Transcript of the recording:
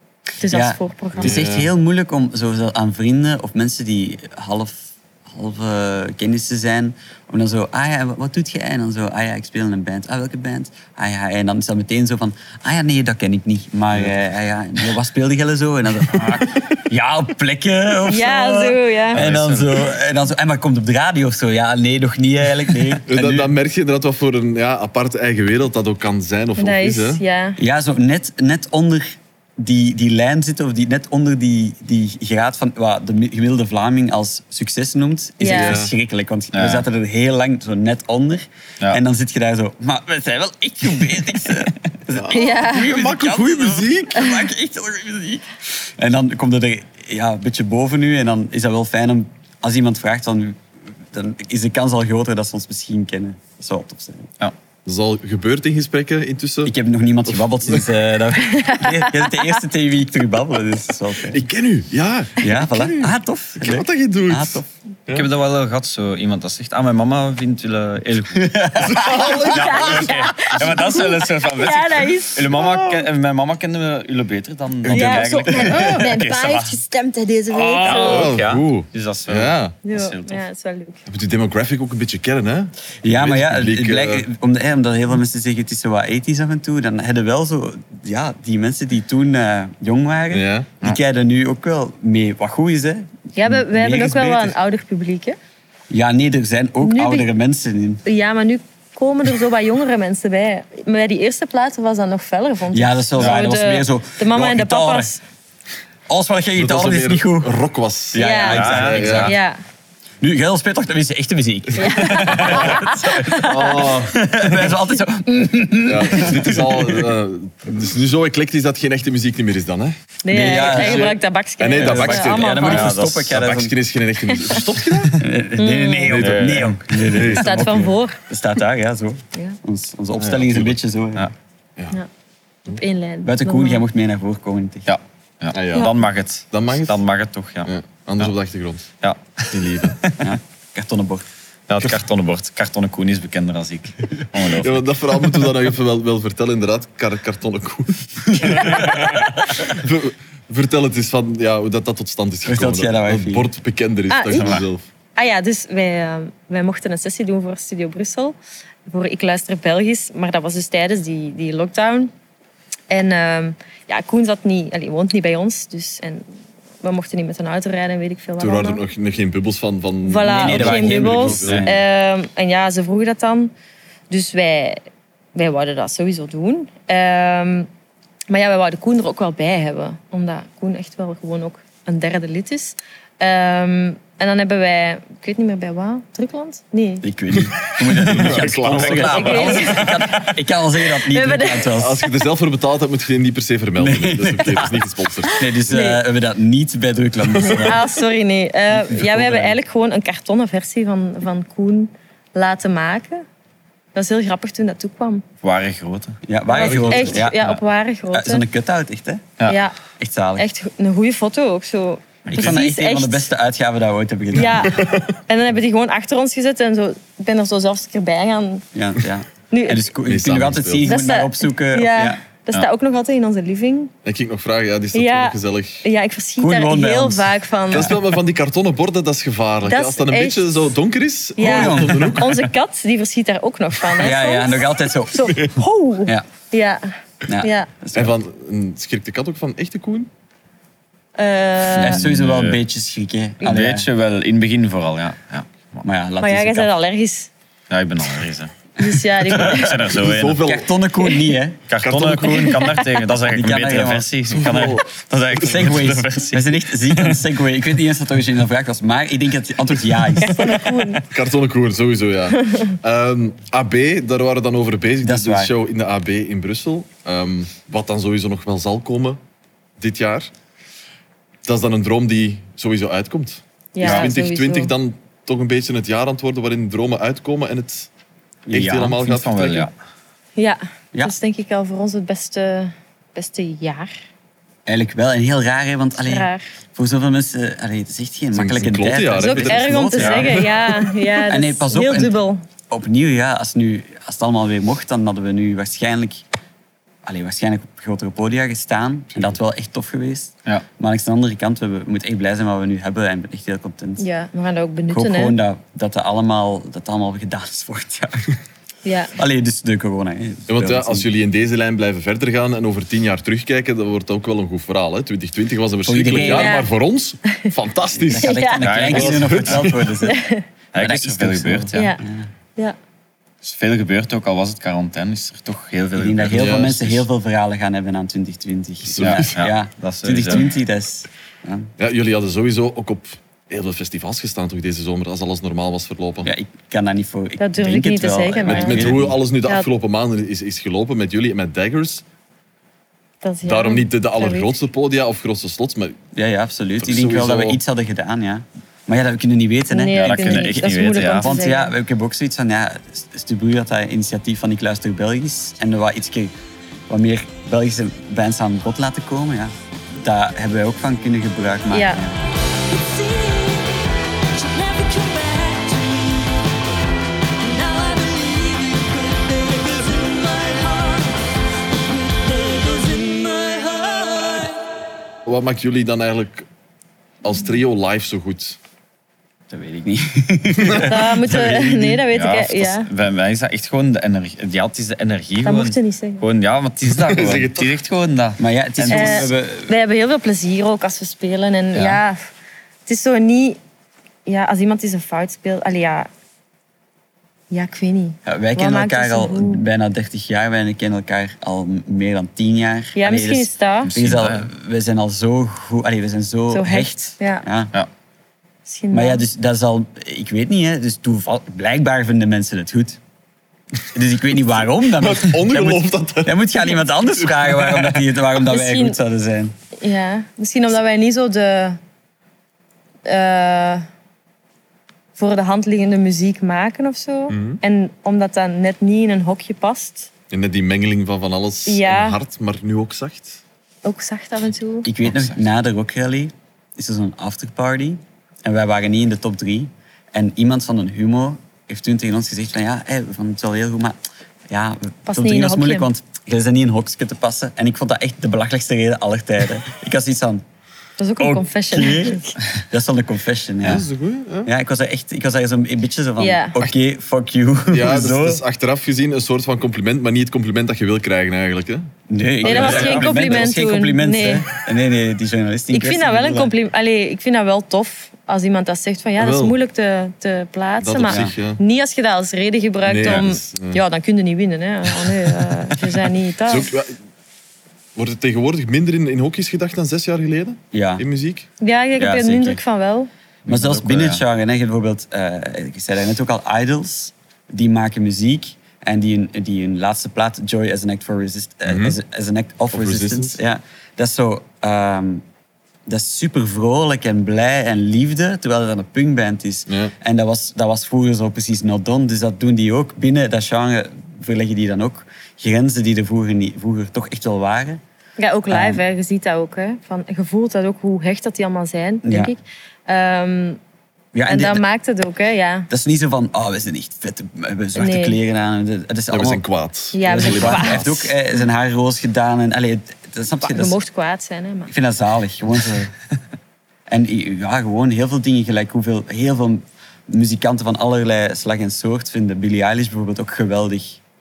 het is Ja, als voorprogramma. Het is echt Ja. heel moeilijk om sowieso aan vrienden of mensen die half, half eh, kennissen zijn, om dan zo, ah ja, wat, wat doet jij? En dan zo, ah ja, ik speel in een band. Ah, welke band? Ah ja, en dan is dat meteen zo van, ah ja, nee, dat ken ik niet. Maar eh, ah, ja, nee, wat speelde jij zo? En dan zo, ah, ja, op plekken of Ja, zo, ja. En dan zo, en dan zo, en maar komt op de radio of zo? Ja, nee, nog niet eigenlijk, nee. En Dan, nu- dan merk je inderdaad wat voor een ja, aparte eigen wereld dat ook kan zijn. Of, of Dat is, hè. is, ja. Ja, zo net, net onder die, die lijn zitten, of die, net onder die, die graad van wat de mi- gemiddelde Vlaming als succes noemt, is Ja. Ja. echt verschrikkelijk. Want Ja. we zaten er heel lang zo net onder. Ja. En dan zit je daar zo, maar we zijn wel echt goed bezig. ze. ja. We maken goeie muziek. We maken echt heel goede muziek. En dan komt het er ja, een beetje boven nu. En dan is dat wel fijn om, als iemand vraagt, dan, dan is de kans al groter dat ze ons misschien kennen. Dat zou wel tof zijn. Ja. Dat is al gebeurd in gesprekken intussen. Ik heb nog niemand gebabbeld sinds... eh dat... Jij bent de eerste tegen wie ik terug babbel, dus dat is wel fijn. Ik ken u, ja. Ja, voilà. Ah, tof. Ik weet Leuk. wat dat je doet. Ah, tof. Ik heb dat wel al gehad, zo iemand dat zegt, ah, mijn mama vindt jullie heel goed. ja, oké. ja, maar dat is wel een soort van wedstrijd. Ja, dat is. Jullie Oh. mama, ken- en mijn mama kende me jullie beter dan, dan Ja, jullie zo, eigenlijk. mijn, Oh, mijn Oké, pa ça va. heeft gestemd hè, deze week. zo. Ah, Oh, ja. goed. Dus dat is wel... Ja. Dat is Ja, heel tof. ja, dat is wel leuk. Je moet die demographic ook een beetje kennen, hè? Ja, maar ja, Het publiek, het blijkt, eh, omdat, hè, omdat heel veel mensen zeggen het is zo wat ethisch af en toe, dan hebben wel zo... Ja, die mensen die toen eh, jong waren, Ja. die krijgen nu ook wel mee. Wat goed is, hè. Ja, we, we Meer hebben is ook wel beter. wel een ouder publiek, hè. Ja, nee, er zijn ook Nu be- oudere mensen in. Ja, maar nu komen er zo wat jongere mensen bij. Maar bij die eerste plaat was dat nog feller, vond ik. Ja, dat is wel Zo waar. Dat was de- meer zo, De mama ja, en de gitaren. papa's. Alles wat je Dat dat gitaar zo is meer niet goed. rock was. Ja, ja, Ja. exact, Ja, ja. exact. Ja. Nu, jij speelt toch tenminste echte muziek? Oh. Wij zijn altijd zo... Ja, dus dit is al. eh, het is nu zo eclectisch dat het geen echte muziek niet meer is dan, hè? Nee, Nee, ja, hij ja. gebruikt tabaksken. Ah, nee, Dat is tabaksken. Ja, allemaal Ja, dan moet ik van- dat is- verstoppen. Ik ga Dat daar zo- bakje is geen echte muziek. Verstopt je dat? Nee, nee, nee, jong. Nee, Nee, jong. Nee, nee, nee. staat van voor. Dat staat daar, ja, zo. Ja. Ons, onze opstelling is een beetje zo. hè. Ja. Ja. Ja. Op één lijn. Buiten Koen, jij mocht mee naar voren komen. Tegen. Ja. Ja. Ah, ja. Dan mag het. Dan mag het? Dan mag het toch, ja. Ja, Ja, anders op de achtergrond. ja. Die lieve. Kartonnen bord. het kartonnen bord. Kartonnen Koen is bekender dan ik. Ja, Ongelooflijk. want dat verhaal moeten we dan nog even wel, wel vertellen, inderdaad. Kar kartonnen koe. Ver- Vertel het eens van ja, hoe dat, dat tot stand is gekomen. Vertelt jij dat wel het even? bord bekender is Ah, dan ik? jezelf. Ah ja, dus wij, eh, wij mochten een sessie doen voor Studio Brussel. Voor Ik Luister Belgisch. Maar dat was dus tijdens die, die lockdown. En ehm, ja, Koen zat niet, allee, woont niet bij ons. Dus, en we mochten niet met een auto rijden en weet ik veel wat Toen waren er allemaal. nog, nog geen bubbels van. van Voilà, nee, er geen, waren geen bubbels. bubbels, Ehm, en ja, ze vroegen dat dan. Dus wij, wij wouden dat sowieso doen. Ehm, maar ja, wij wouden Koen er ook wel bij hebben. Omdat Koen echt wel gewoon ook een derde lid is. Ehm, en dan hebben wij, ik weet niet meer bij wat, Drukland? Nee. Ik weet niet. Je moet dat niet gaan sponsoren. Ik weet het niet. Ik kan al zeggen dat het We hebben niet de- bekend was. Als je er zelf voor betaald hebt, moet je die niet per se vermelden. Dat is oké, dat is niet gesponsord. Nee, dus eh, Nee. we hebben dat niet bij Drukland. besproken. Ah, sorry, nee. Eh, ja, we hebben eigenlijk gewoon een kartonnen versie van, van Koen laten maken. Dat is heel grappig toen dat toekwam. Ware grote. Ja, waren Echt, grote. echt ja, op ware grootte. Ja, Eh, Zo'n cut-out, echt hè? ja. ja, Echt zalig. Echt go- een goede foto ook zo. ik vond dat echt een van de beste uitgaven dat we ooit hebben gedaan. Ja, en dan hebben we die gewoon achter ons gezet en zo, ik ben er zo zelfs een keer bij gaan. ja, ja. Nu- en dus, je kunt nog altijd samengespeeld. zien, je moet staat- maar opzoeken. of- Ja, ja. dat staat ook nog altijd in onze living. En ik ging nog vragen, ja, die staat Ja. wel gezellig. Ja, ik verschiet Koen daar woont bij heel ons. vaak van. Dat is wel maar van die kartonnen borden, dat is gevaarlijk. Dat hè. Als dat een is echt- beetje zo donker is, Ja. oh, op de hoek. Onze kat, die verschiet daar ook nog van. Hè, Ja, ja, soms. nog altijd zo. Zo, ho. Ja. Ja. Ja. Ja. Dat is En wel- van, een- schrikt de kat ook van echte koen? Eh, Hij heeft sowieso wel een Nee. beetje schrik, hè? Een Allee, beetje wel, in het begin vooral, ja. Ja, Maar ja, laat maar ja, eens jij een bent kat- allergisch. ja ik ben al ergens. hè. Dus ja, die... Ik ben er zo een. Zoveel Kartonnen koen niet, hè? Kartonnen Koen kan daar tegen. Dat is Die eigenlijk kan een betere daar versie. Ik Kan daar- dat is eigenlijk een Segways. betere We versie. zijn echt ziek aan segway. Ik weet niet eens wat de originele vraag was, maar ik denk dat het antwoord ja is. Kartonnen koer, sowieso, ja. Ehm, AB, daar waren we dan over bezig. Dat Dat is is een waar. show in de AB in Brussel. Ehm, wat dan sowieso nog wel zal komen dit jaar. Dat is dan een droom die sowieso uitkomt. is ja, 2020 sowieso. Dus dan toch een beetje het jaar aan het worden waarin dromen uitkomen en het echt Ja, helemaal vind gaat van wel, vertrekken? ja. Ja. Ja. dat is denk ik al voor ons het beste, beste jaar. Eigenlijk wel, en heel raar, hè? Want allee, Raar. voor zoveel mensen, allee, het is echt geen makkelijke klote tijd. jaar, hè. hè? Dat is ook Peter, erg om te klote jaar. zeggen, ja. ja dat En nee, is pas op, heel en- dubbel. Opnieuw, ja, als, nu, als het allemaal weer mocht, dan hadden we nu waarschijnlijk, allee, waarschijnlijk op grotere podia gestaan. En dat had wel echt tof geweest. Ja. Maar langs de andere kant, we hebben- we moeten echt blij zijn wat we nu hebben en ik ben echt heel content. Ja, we gaan dat Ik ook hoop benutten. Hè. gewoon dat, dat, het allemaal, dat het allemaal gedaan is volgend jaar. Ja. Allee, dus de corona. Hè. Ja, want ja, als jullie in deze lijn blijven verder gaan en over tien jaar terugkijken, dan wordt dat ook wel een goed verhaal. Hè? 2020 was een verschrikkelijk iedereen, jaar, ja. maar voor ons fantastisch. Dat gaat echt aan de Ja. kleinkinderen nog verteld worden. zeg. Eigenlijk is dat er veel is toch gebeurd, Ja. ja. Ja. Er is Dus veel gebeurd, ook al was het quarantaine, is er toch heel veel Ik denk dat gebeurd. heel veel Ja, mensen dus- heel veel verhalen gaan hebben aan 2020. Ja, ja, dat is sowieso. 2020, dat is... Ja, Ja, jullie hadden sowieso ook op heel veel festivals gestaan toch deze zomer, als alles normaal was verlopen. ja, ik kan daar niet voor... Dat durf denk ik het niet te wel, zeggen, maar maar- ik Met, met weet het hoe niet. alles nu de Ja. afgelopen maanden is, is gelopen met jullie en met Daggers. Dat is, ja. Daarom niet de, de Dat weet ik. allergrootste podia of grootste slots, maar Ja, ja, absoluut. Dat Ik is denk wel dat we sowieso- iets hadden gedaan, ja. Maar ja, dat we kunnen niet weten, hè. Nee, Ja, dat dat kunnen kunnen we echt niet. Dat is niet moeilijk weten, om Want te zeggen. ja, ik heb ook zoiets van, ja, Stubu had dat initiatief van Ik Luister Belgisch. En er wat, ietsje, wat meer Belgische bands aan bod laten komen, ja. Daar hebben wij ook van kunnen gebruik maken. Ja. wat maakt jullie dan eigenlijk als trio live zo goed? Dat weet ik niet. Dat moeten we... Nee, dat weet Ja, ik. of dat is- Ja. Bij mij is dat echt gewoon de energie. Ja, het is de energie gewoon. mocht je niet zeggen. Gewoon, ja, maar het is dat gewoon. Zeg het het is echt gewoon dat. Maar ja, het is En gewoon- Eh, we hebben- Wij hebben heel veel plezier ook als we spelen. En ja, Ja. het is zo niet... Ja, als iemand eens een fout speelt... Allee, ja... Ja, ik weet niet. Ja, wij Wat kennen maakt elkaar ons zo al goed? bijna 30 jaar. Wij kennen elkaar al m- meer dan 10 jaar. Ja, misschien dus- is dat... het is al- Misschien, we zijn al zo goed. Allee, we zijn zo, Zo hecht, hecht. ja. Ja. Misschien Maar ja, wel. dus dat is al. Ik weet niet, hè. Dus toeval, blijkbaar vinden mensen het goed. Dus ik weet niet waarom. Dat moet, ongeloof moet- dat er- Dan moet je aan iemand anders vragen waarom, dat die, het- waarom dat wij Misschien- goed zouden zijn. Ja, misschien omdat wij niet zo de eh, Mhm. voor de hand liggende muziek maken of zo. En omdat dat net niet in een hokje past, En met die mengeling van van alles Ja. en hard, maar nu ook zacht. Ook zacht af en toe. Ik weet nog, na de Rock Rally is er zo'n afterparty. En wij waren niet in de top drie. En iemand van een humo heeft toen tegen ons gezegd van ja, hey, we vonden het wel heel goed, maar ja, Past top niet drie in was een moeilijk, want hokje. jij bent niet in een hokje te passen. En ik vond dat echt de belachelijkste reden aller tijden. ik was iets van, Dat is ook een Oké. confession. eigenlijk. dat is wel een confession, ja. de goeie. Ja, ik was daar echt, ik was daar zo'n een beetje zo van, Ja. oké, fuck you. Ja, dat is, zo. dat is achteraf gezien een soort van compliment, maar niet het compliment dat je wil krijgen eigenlijk. Hè? Nee, ik- Nee, dat was geen Dat was compliment geen toen. compliment, Nee. hè. Nee, nee, die journalist in Ik vind kwestie, dat wel een die wil compliment. Allee, ik vind dat wel tof als iemand dat zegt van ja, dat is Wel. moeilijk te, te plaatsen. Dat op maar zich, ja. niet als je dat als reden gebruikt Nee, om. dat is, eh. Ja, dan kun je niet winnen. Hè. Oh, nee, eh, je bent niet Is thuis. Dus ook- ja, wordt er tegenwoordig minder in, in hokjes gedacht dan zes jaar geleden? Ja. In muziek? Ja, ik heb Ja, er de zeker. indruk van wel. Maar zelfs ook wel, binnen ja. het genre, hè, je hebt bijvoorbeeld, eh, ik zei daarnet ook al, Idols, die maken muziek en die hun, die hun laatste plaat, Joy as an Act, for resist, eh, as, a- as an act of, Resistance, Resistance. Ja, dat is zo, ehm, dat is super vrolijk en blij en liefde, terwijl het dan een punkband is. Ja. En dat was, dat was vroeger zo precies not done, dus dat doen die ook. Binnen dat genre verleggen die dan ook grenzen die er vroeger, niet, vroeger toch echt wel waren. Ja, ook live, Ehm. hè. je ziet dat ook. Hè. Van, je voelt dat ook, hoe hecht dat die allemaal zijn, denk Ja. ik. Ehm, Ja, en die- dat maakt het ook, hè. Ja, dat is niet zo van, oh, we zijn echt vette, we hebben zwarte Nee. kleren aan. Het is Ja, we allemaal zijn kwaad. ja we Dat is zijn heel waar. Hij kwaad. heeft ook eh, zijn haar roos gedaan. En, allee, het- het- snap je, Je dat is- mocht kwaad zijn, hè. Maar. ik vind dat zalig. Gewoon zo. en i- ja, gewoon heel veel dingen gelijk. Hoeveel, heel veel muzikanten van allerlei slag en soort vinden Billie Eilish bijvoorbeeld ook geweldig.